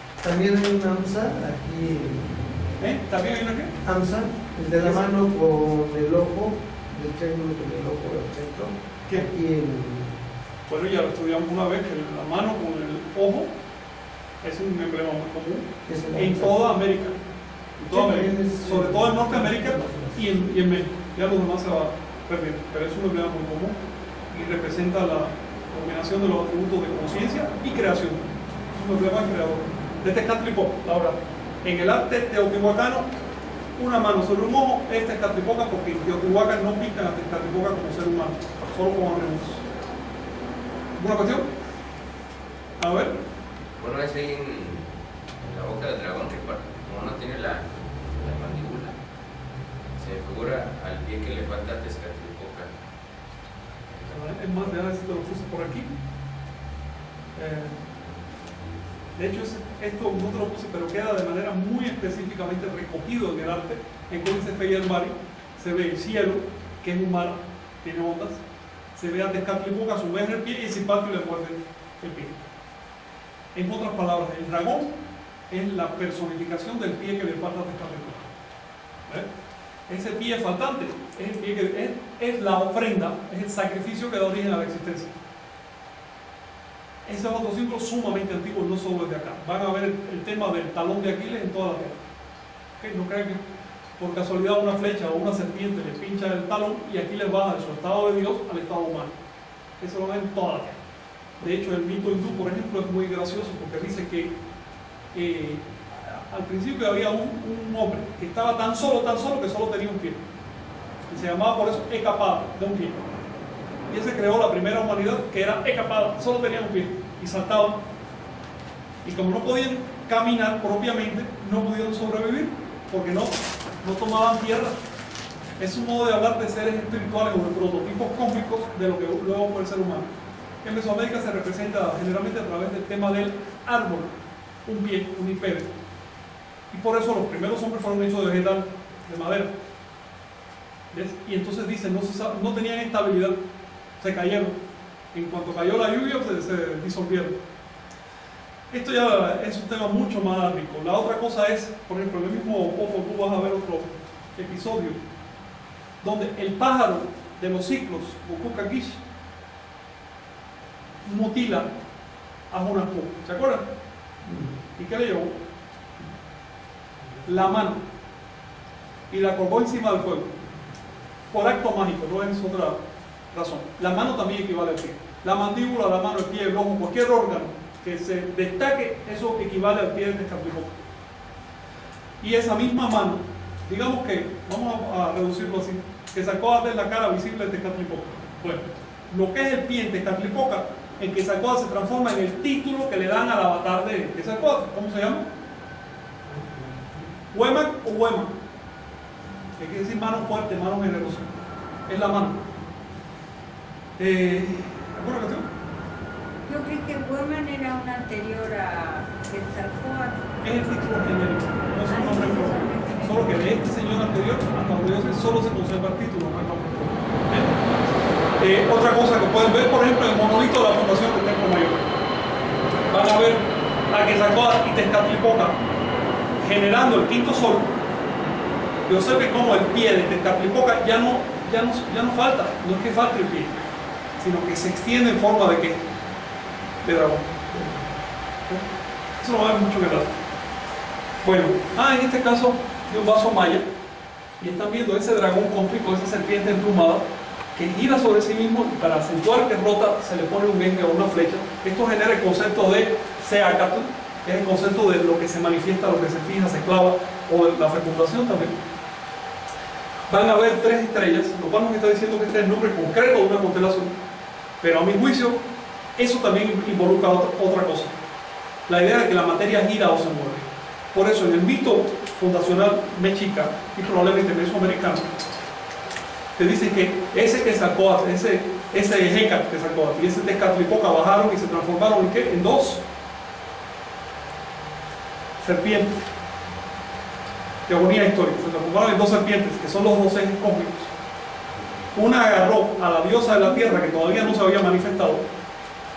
también hay un AMSA aquí, ¿Eh? ¿También hay una qué? AMSA, el de la mano con el ojo, el triángulo con el ojo al centro, ¿Qué? aquí en, Bueno, ya lo estudiamos una vez, que la mano con el ojo es un emblema muy común el en toda América. En toda Sí, América. es- Sobre todo en Norteamérica y en, y en México. Ya los demás se va perdiendo. Pero es un emblema muy común y representa la combinación de los atributos de conciencia y creación. Es un emblema creador. De Tezcatlipoca, ahora, en el arte teotihuacano, una mano sobre un ojo es Tezcatlipoca porque Teotihuacán no pintan a Tezcatlipoca como ser humano, solo como atributos. ¿Alguna cuestión? A ver. Bueno, es ahí en, la boca del dragón, que como no tiene la, la mandíbula, se figura al pie que le falta a Es más, ya si te lo puse por aquí. Eh, de hecho, es- esto no te lo puse, pero queda de manera muy específicamente recogido en el arte. En Códice Fe y el Mari se ve el cielo, que es un mar, tiene ondas. Se ve a Tezcatlipoca, a su vez en el pie, y Zipatio le muerde el pie. En otras palabras, el dragón es la personificación del pie que le falta a Tezcatlipoca. ¿Ves? Ese pie faltante es, el pie que, es, es la ofrenda, es el sacrificio que da origen a la existencia. Ese es otro símbolo sumamente antiguo, no solo desde acá. Van a ver el, tema del talón de Aquiles en toda la tierra. No crean que por casualidad una flecha o una serpiente le pincha el talón y Aquiles baja de su estado de Dios al estado humano. Eso lo ven en toda la tierra. De hecho, el mito hindú, por ejemplo, es muy gracioso porque dice que eh, al principio había un, un hombre que estaba tan solo, tan solo que solo tenía un pie. Y se llamaba por eso Ecapada, de un pie. Y ese creó la primera humanidad que era Ecapada, solo tenía un pie y saltaban. Y como no podían caminar propiamente, no pudieron sobrevivir porque no, no tomaban tierra. Es un modo de hablar de seres espirituales o de prototipos cósmicos de lo que luego fue el ser humano. En Mesoamérica se representa generalmente a través del tema del árbol, un pie, un hipere. Y por eso los primeros hombres fueron hechos de vegetal, de madera. Y entonces dicen, no, tenían estabilidad, se cayeron. En cuanto cayó la lluvia, se, disolvieron. Esto ya es un tema mucho más rico. La otra cosa es, por ejemplo, en el mismo Popo tú vas a ver otro episodio, donde el pájaro de los ciclos, Goku Kish, mutila a Hunahpu. ¿Se acuerdan? ¿Y qué le llevó? La mano. Y la colgó encima del fuego. Por acto mágico, no es otra razón. La mano también equivale al pie. La mandíbula, la mano, el pie, el ojo, cualquier órgano que se destaque, eso equivale al pie de Tezcatlipoca. Y esa misma mano, digamos que, vamos a, a reducirlo así, que sacó de la cara visible de Tezcatlipoca. Bueno, lo que es el pie en Tezcatlipoca, en que se transforma en el título que le dan al avatar de Quetzalcóatl. ¿Cómo se llama? Huemac o Huema. Que decir mano fuerte, mano generosa. Es la mano. Eh, ¿Alguna cuestión? Yo creí que Woman era una anterior a Quetzalcóatl. Es el título genérico, no es un nombre propio. Solo que de este señor anterior, hasta donde yo sé, solo se conserva el título, no el nombre propio. Eh, otra cosa que pueden ver, por ejemplo, el monolito de la Fundación del Templo Mayor. Van a ver a Quetzalcóatl y Tezcatlipoca generando el quinto sol. Y observen cómo el pie de Tezcatlipoca ya no, ya, no, ya no falta, no es que falte el pie, sino que se extiende en forma de qué? Dragón. Eso no va a haber mucho que dar. Bueno, ah, en este caso de un vaso maya, y están viendo ese dragón cósmico, esa serpiente emplumada, que gira sobre sí mismo y para acentuar que rota se le pone un eje o una flecha. Esto genera el concepto de Seacatl, que es el concepto de lo que se manifiesta, lo que se fija, se clava, o la fecundación también. Van a ver tres estrellas, lo cual nos está diciendo que este es el nombre concreto de una constelación, pero a mi juicio, eso también involucra otra, cosa. La idea de que la materia gira o se mueve. Por eso, en el mito fundacional mexica y probablemente mesoamericano, te dicen que ese que sacó, ese, ese Hecat que sacó y ese Tezcatlipoca bajaron y se transformaron en qué? En dos serpientes de agonía histórica. Se transformaron en dos serpientes, que son los dos ejes cósmicos. Una agarró a la diosa de la tierra, que todavía no se había manifestado,